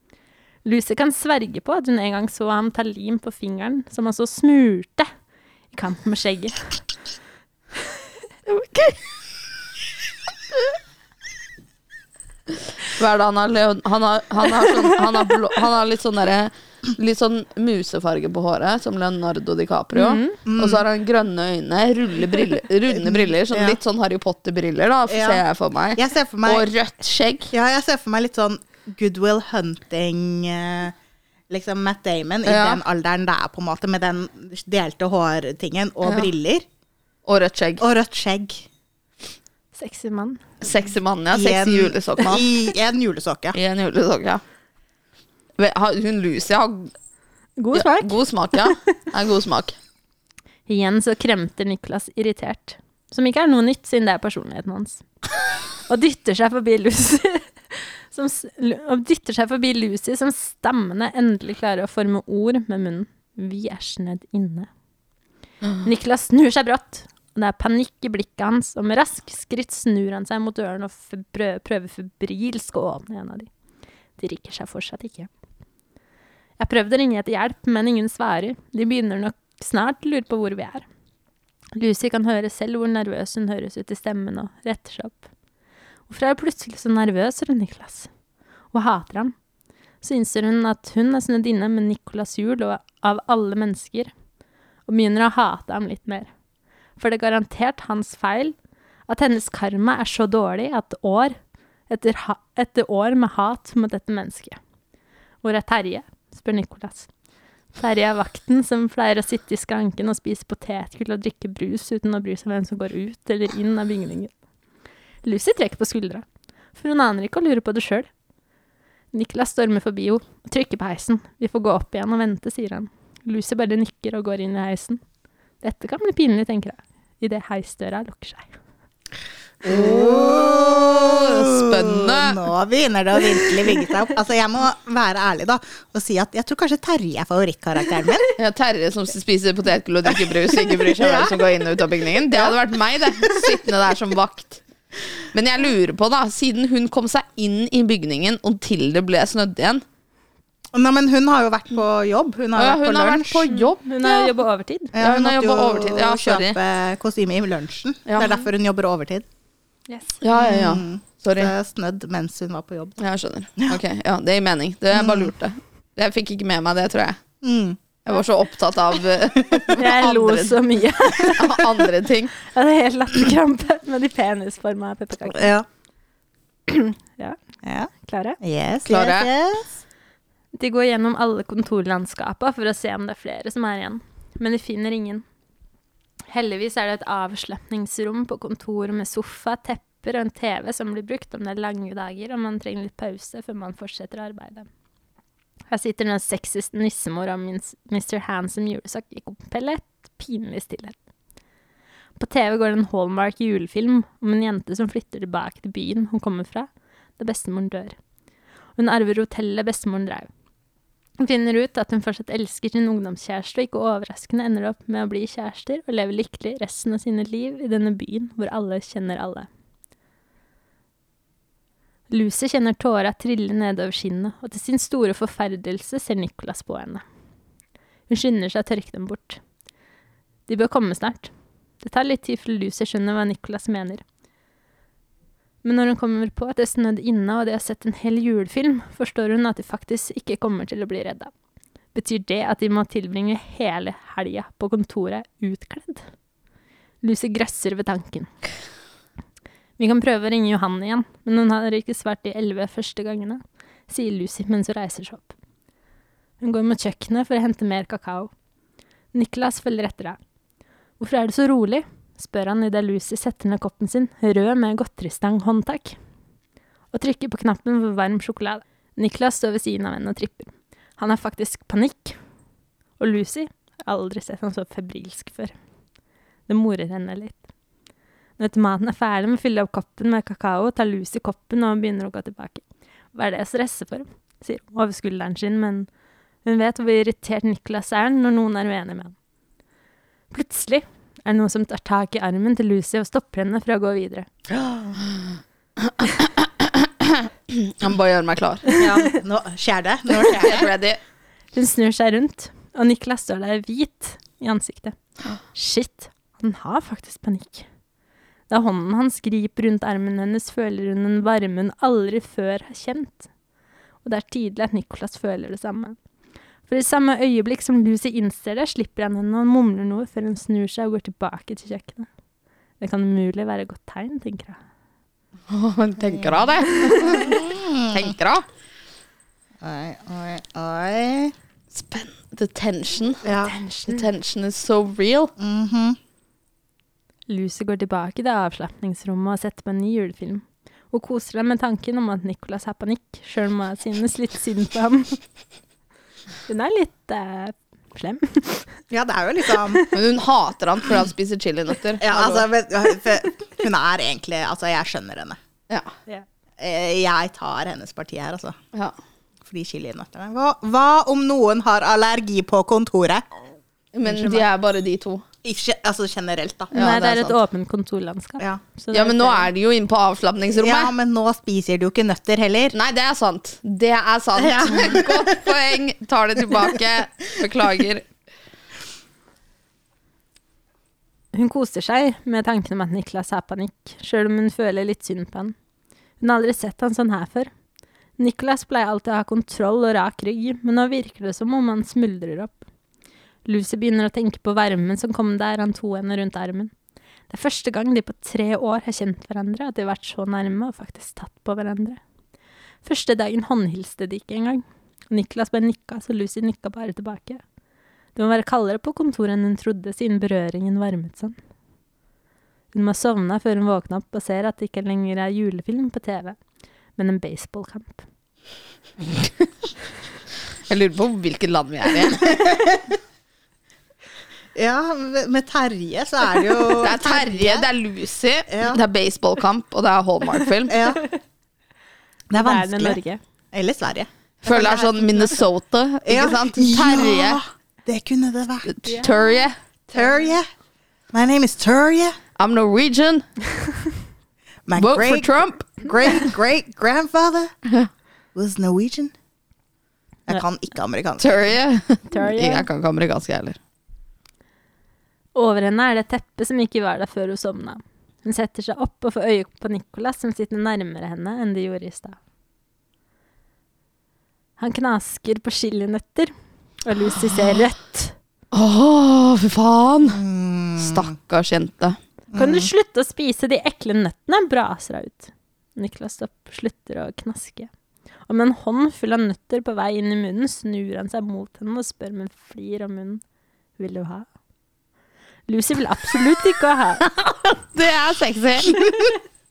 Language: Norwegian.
Lucy kan sverge på at hun en gang så ham ta lim på fingeren, som han så smurte i kant med skjegget. Hva er det han har? Leon, han har, han har, sånn, han har, blå, han har litt sånn derre litt sånn musefarge på håret, som Leonardo DiCaprio. Mhm. Mm. Og så har han grønne øyne, rulle briller, runde briller, sånn Ja. litt sånn Harry Potter-briller, da, Ja. ser jeg for meg. Jeg ser for meg Og rødt skjegg. Ja, jeg ser for meg litt sånn Goodwill Hunting eh, Liksom Matt Damon i Ja. den alderen det er, på en måte, med den delte hårtingen og Ja. briller. Og rødt skjegg. Og rødt skegg. Sexy mann. Sexy mann, ja. I en- Sexy julesokkmann. I en julesokke. I en julesokk, ja. Ve- har- Hun Lucy har God smak. Ja, god smak, ja. Er god smak. Igjen så kremter Niklas irritert, som ikke er noe nytt siden det er personligheten hans. Og dytter seg forbi Lucy, som, s- lu- og dytter seg forbi Lucy som stammende endelig klarer å forme ord med munnen. Vi er snødd inne. Niklas snur seg brått, og det er panikk i blikket hans, og med rask skritt snur han seg mot døren og fe- brø- prøver febrilsk å åpne en av de. De rikker seg fortsatt ikke. Jeg prøvde å ringe etter hjelp, men ingen svarer. De begynner nok snart lurer på hvor vi er. Lucy kan høre selv hvor nervøs hun høres ut i stemmen og retter seg opp. Hvorfor er hun plutselig så nervøs rundt Niklas? Og hater ham. Så innser hun at hun er snudd inne med Nicolas Hjul og av alle mennesker, og begynner å hate ham litt mer. For det er garantert hans feil at hennes karma er så dårlig at år etter, ha etter år med hat mot dette mennesket. Hvor er Terje? spør Nicolas. Terje er vakten som pleier å sitte i skranken og spise potetgull og drikke brus uten å bry seg om hvem som går ut eller inn av bygningen. Lucy trekker på skuldra, for hun aner ikke å lure på det sjøl. Niklas stormer forbi henne og trykker på heisen. Vi får gå opp igjen og vente, sier han. Lucy bare nikker og går inn i heisen. Dette kan bli pinlig, tenker jeg, idet heisdøra lukker seg. spennende. Nå begynner det å virkelig vinge seg opp. Altså, jeg må være ærlig da, og si at jeg tror kanskje Terje er favorittkarakteren min. Ja, Terje som spiser potetgull og drikker brus, ikke bryr seg om hvem som går inn og ut av bygningen. Det hadde vært meg, det. Sittende der som vakt. Men jeg lurer på, da, siden hun kom seg inn i bygningen og til det ble snødd igjen Nei, men hun har jo vært på jobb. Hun har Å ja, vært på Hun har vært lunsj. på jobb. Hun har ja. jobba overtid. Ja, hun, hun har måtte jobbet jo overtid. Ja, sorry. kjøpe kostyme i lunsjen. Ja. Det er derfor hun jobber overtid. Yes. Ja, ja, ja. Sorry. Så Snødd mens hun var på jobb. Jeg skjønner. Ok, ja, Det gir mening. Det jeg bare lurte. Jeg fikk ikke med meg det, tror jeg. Mm. Jeg var så opptatt av eh, Jeg lo Andre- så mye. Jeg av andre ting. hadde helt latterkrampe med de penisforma pepperkakene. Ja, Ja. ja. klare? Yes, Klare. yes, yes. De går gjennom alle kontorlandskapene for å se om det er flere som er igjen, men de finner ingen. Heldigvis er det et avslapningsrom på kontoret med sofa, tepper og en TV som blir brukt om det er lange dager og man trenger litt pause før man fortsetter arbeidet. Her sitter den sexyste nissemor og min- Mr. Handsome julesokk i komplett pinlig stillhet. På TV går det en hallmark julefilm om en jente som flytter tilbake til byen hun kommer fra, da bestemoren dør. Hun arver hotellet bestemoren drev. Hun finner ut at hun fortsatt elsker sin ungdomskjæreste, og ikke overraskende ender det opp med å bli kjærester og leve lykkelig resten av sine liv i denne byen hvor alle kjenner alle. Lucy kjenner tåra trille nedover kinnet, og til sin store forferdelse ser Nicholas på henne. Hun skynder seg å tørke dem bort. De bør komme snart. Det tar litt tid før Lucy skjønner hva Nicholas mener. Men når hun kommer på at det er snødd inne, og de har sett en hel julefilm, forstår hun at de faktisk ikke kommer til å bli redda. Betyr det at de må tilbringe hele helga på kontoret utkledd? Lucy grøsser ved tanken. Vi kan prøve å ringe Johan igjen, men hun har ikke svart de elleve første gangene, sier Lucy mens hun reiser seg opp. Hun går mot kjøkkenet for å hente mer kakao. Niklas følger etter henne. Hvorfor er du så rolig? spør han idet Lucy setter ned koppen sin, rød med godteristang håndtak, og trykker på knappen for varm sjokolade. Niklas står ved siden av henne og tripper. Han har faktisk panikk, og Lucy har aldri sett han så febrilsk før. Det morer henne litt. Når tomaten er ferdig med å fylle opp koppen med kakao, tar Lucy koppen og begynner å gå tilbake. Hva er det jeg stresser for? sier hun over skulderen sin, men hun vet hvor irritert Niklas er når noen er uenig med ham. Plutselig er det noen som tar tak i armen til Lucy og stopper henne fra å gå videre. Han bare gjør meg klar. Nå skjer det. Nå skjer det. Get ready. Hun snur seg rundt, og Niklas står der hvit i ansiktet. Shit, han har faktisk panikk. Da hånden hans griper rundt armen hennes, føler hun en varme hun aldri før har kjent. Og det er tydelig at Niklas føler det samme. For i samme øyeblikk som Lucy innser det, slipper han henne og mumler noe før hun snur seg og går tilbake til kjøkkenet. Det kan umulig være et godt tegn, tenker jeg. Tenker av det. Tenker av. Oi, oi, oi. Spenn. The tension. Ja. The tension is so real. Mhm. Lucy går tilbake til avslapningsrommet og setter på en ny julefilm. Hun koser seg med tanken om at Nicholas har panikk, sjøl om hun synes litt synd på ham. Hun er litt eh, slem. ja, det er jo liksom Men hun hater han fordi han spiser chilinøtter. ja, altså, vet- for Hun er egentlig Altså, jeg skjønner henne. ja. Eh, Jeg tar hennes parti her, altså. ja. Fordi chilinøttene hva, hva om noen har allergi på kontoret? Men de er bare de to. Ikke, altså generelt, da. Nei, det er et sant. åpent kontorlandskap. Ja. så Ja, men nå det- er de jo inne på ja, avslapningsrommet. men nå spiser du ikke nøtter heller. Nei, det er sant. Det er sant. Ja. Godt poeng. Tar det tilbake. Beklager. Hun koser seg med tanken om at Niklas har panikk, sjøl om hun føler litt synd på han. Hun har aldri sett han sånn her før. Niklas pleier alltid å ha kontroll og rak rygg, men nå virker det som om han smuldrer opp. Lucy begynner å tenke på varmen som kom der han tok henne rundt armen. Det er første gang de på tre år har kjent hverandre, at de har vært så nærme og faktisk tatt på hverandre. Første dagen håndhilste de ikke engang. Niklas bare nikka, så Lucy nikka bare tilbake. Det må være kaldere på kontoret enn hun trodde, siden berøringen varmet sånn. Hun må ha sovna før hun våkna opp og ser at det ikke lenger er julefilm på TV, men en baseballkamp. Jeg lurer på hvilket land vi er i. Ja, med med Terje så er det jo Det er Terje, det er Lucy, Ja. det er baseballkamp, og det er Hallmark-film. Ja. Det er Det vanskelig. Norge. Eller Sverige. Føler det er sånn Minnesota, ikke Ja. sant? Terje. Ja, det kunne det vært. Terje. Terje. My name is Terje. I'm Norwegian. My Vote for great, Trump. great, great grandfather was Norwegian. Jeg Ja. kan ikke amerikansk. Terje. Terje. Jeg kan ikke amerikansk, jeg heller. Over henne er det et teppe som ikke var der før hun sovna. Hun setter seg opp og får øye på Nicolas, som sitter nærmere henne enn de gjorde i stad. Han knasker på chilinøtter, og Lucy ser rødt. Åh, fy faen. Mm. Mm. Stakkars jente. Kan du slutte å spise de ekle nøttene? braser hun ut. Niklas stopp, slutter å knaske. Og med en hånd full av nøtter på vei inn i munnen, snur han seg mot henne og spør med flir om munnen. Vil du ha? Lucy vil absolutt ikke ha. Det er sexy.